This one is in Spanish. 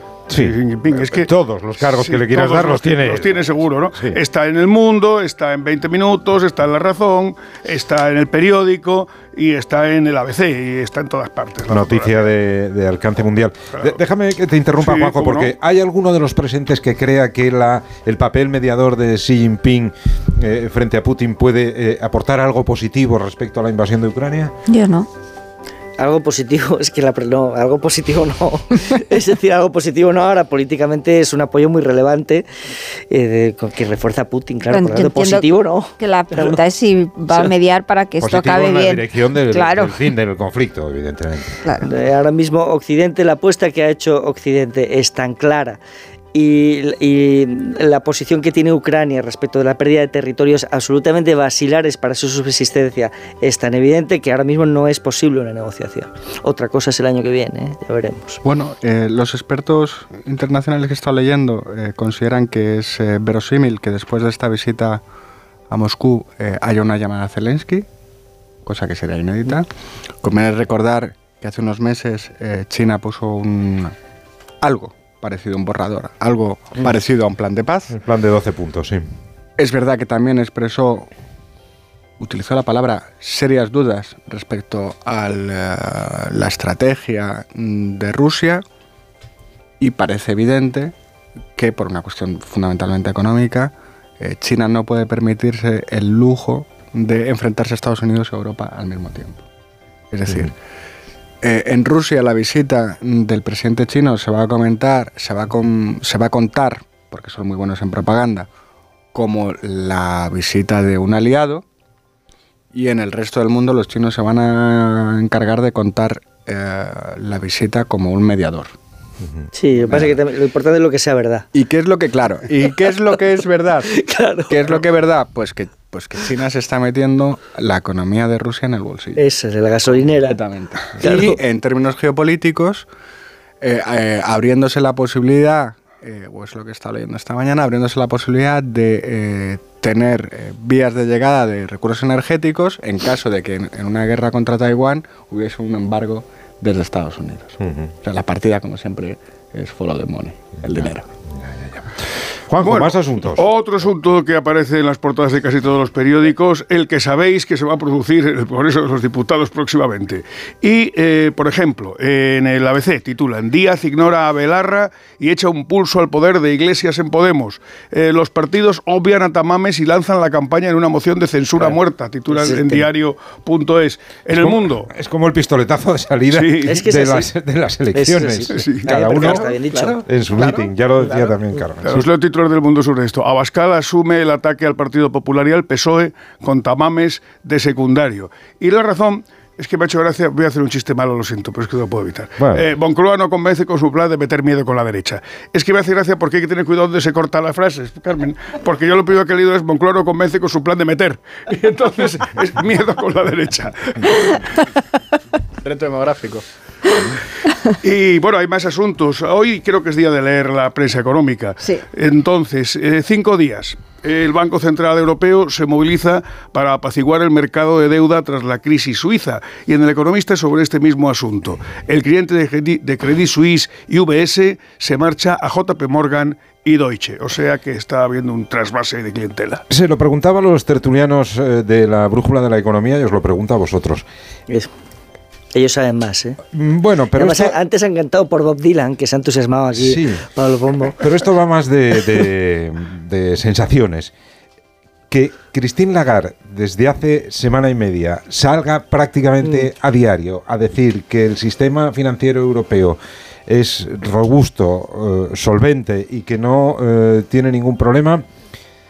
Sí, es que todos los cargos que le quieras dar los, tiene. Los tiene seguro, ¿no? Está en el mundo, está en 20 minutos, está en La Razón, está en el periódico y está en el ABC y está en todas partes. Noticia de, alcance mundial. déjame que te interrumpa, Juanjo, porque ¿hay alguno de los presentes que crea que la, el papel mediador de Xi Jinping eh, frente a Putin puede eh, aportar algo positivo respecto a la invasión de Ucrania? Yo no algo positivo es que la no, algo positivo no. es decir, algo positivo no. Ahora políticamente es un apoyo muy relevante eh, que refuerza a Putin, claro. Pero algo positivo no. Que la pregunta es si va a mediar para que esto acabe en la dirección del, fin del conflicto, evidentemente. Eh, ahora mismo Occidente, la apuesta que ha hecho Occidente es tan clara y, la posición que tiene Ucrania respecto de la pérdida de territorios absolutamente vacilares para su subsistencia es tan evidente que ahora mismo no es posible una negociación. Otra cosa es el año que viene, ¿eh? ya veremos. Bueno, eh, los expertos internacionales que he estado leyendo eh, consideran que es verosímil que después de esta visita a Moscú haya una llamada a Zelensky, cosa que sería inédita. Conviene recordar que hace unos meses China puso un algo parecido a un borrador, algo mm. parecido a un plan de paz. El plan de 12 puntos, sí. Es verdad que también expresó, utilizó la palabra serias dudas respecto a la, estrategia de Rusia y parece evidente que por una cuestión fundamentalmente económica, eh, China no puede permitirse el lujo de enfrentarse a Estados Unidos y Europa al mismo tiempo. Es decir, eh, en Rusia la visita del presidente chino se va a comentar, se va a, se va a contar, porque son muy buenos en propaganda, como la visita de un aliado, y en el resto del mundo los chinos se van a encargar de contar eh, la visita como un mediador. Sí, lo, pasa que lo importante es lo que sea verdad. ¿Y qué es lo que, claro, y qué es lo que es verdad? claro. ¿Qué es lo que es verdad? Pues que pues que China se está metiendo la economía de Rusia en el bolsillo. Esa es la gasolinera. Exactamente. Y en términos geopolíticos, eh, eh, abriéndose la posibilidad, eh, o es lo que está leyendo esta mañana, abriéndose la posibilidad de tener vías de llegada de recursos energéticos en caso de que en, una guerra contra Taiwán hubiese un embargo desde Estados Unidos. O sea, la partida, como siempre, es follow the money, el dinero. Juanjo, más asuntos. Otro asunto que aparece en las portadas de casi todos los periódicos, el que sabéis que se va a producir en el Congreso de los Diputados próximamente. Y, eh, por ejemplo, en el ABC titulan Díaz ignora a Belarra y echa un pulso al poder de Iglesias en Podemos. Eh, los partidos obvian a Tamames y lanzan la campaña en una moción de censura muerta, titulan en diario.es. En el mundo. Es como el pistoletazo de salida de, las, elecciones. Cada uno en su meeting, ya lo decía también Del mundo sobre esto. Abascal asume el ataque al Partido Popular y al PSOE con tamames de secundario. Y la razón es que me ha hecho gracia, voy a hacer un chiste malo, lo siento, pero es que no lo puedo evitar. Eh, no convence con su plan de meter miedo con la derecha. Es que me hace gracia porque hay que tener cuidado donde se cortan las frases, Carmen, porque yo lo primero que he leído es Moncloa no convence con su plan de meter. Y entonces es miedo con la derecha. Reto demográfico. Y bueno, hay más asuntos. Hoy creo que es día de leer la prensa económica. Entonces, eh, cinco días. El Banco Central Europeo se moviliza para apaciguar el mercado de deuda tras la crisis suiza. Y en el Economista sobre este mismo asunto. El cliente de Credit Suisse y UBS se marcha a JP Morgan y Deutsche. O sea que está habiendo un trasvase de clientela. Se lo preguntaba a los tertulianos eh, de la brújula de la economía y os lo pregunto a vosotros. Ellos saben más, ¿eh? Mm, bueno, pero antes han cantado por Bob Dylan, que se ha entusiasmado aquí sí, Pablo Pombo. Pero esto va más de, sensaciones. que Christine Lagarde, desde hace semana y media, salga prácticamente mm. a diario a decir que el sistema financiero europeo es robusto, eh, solvente y que no eh, tiene ningún problema,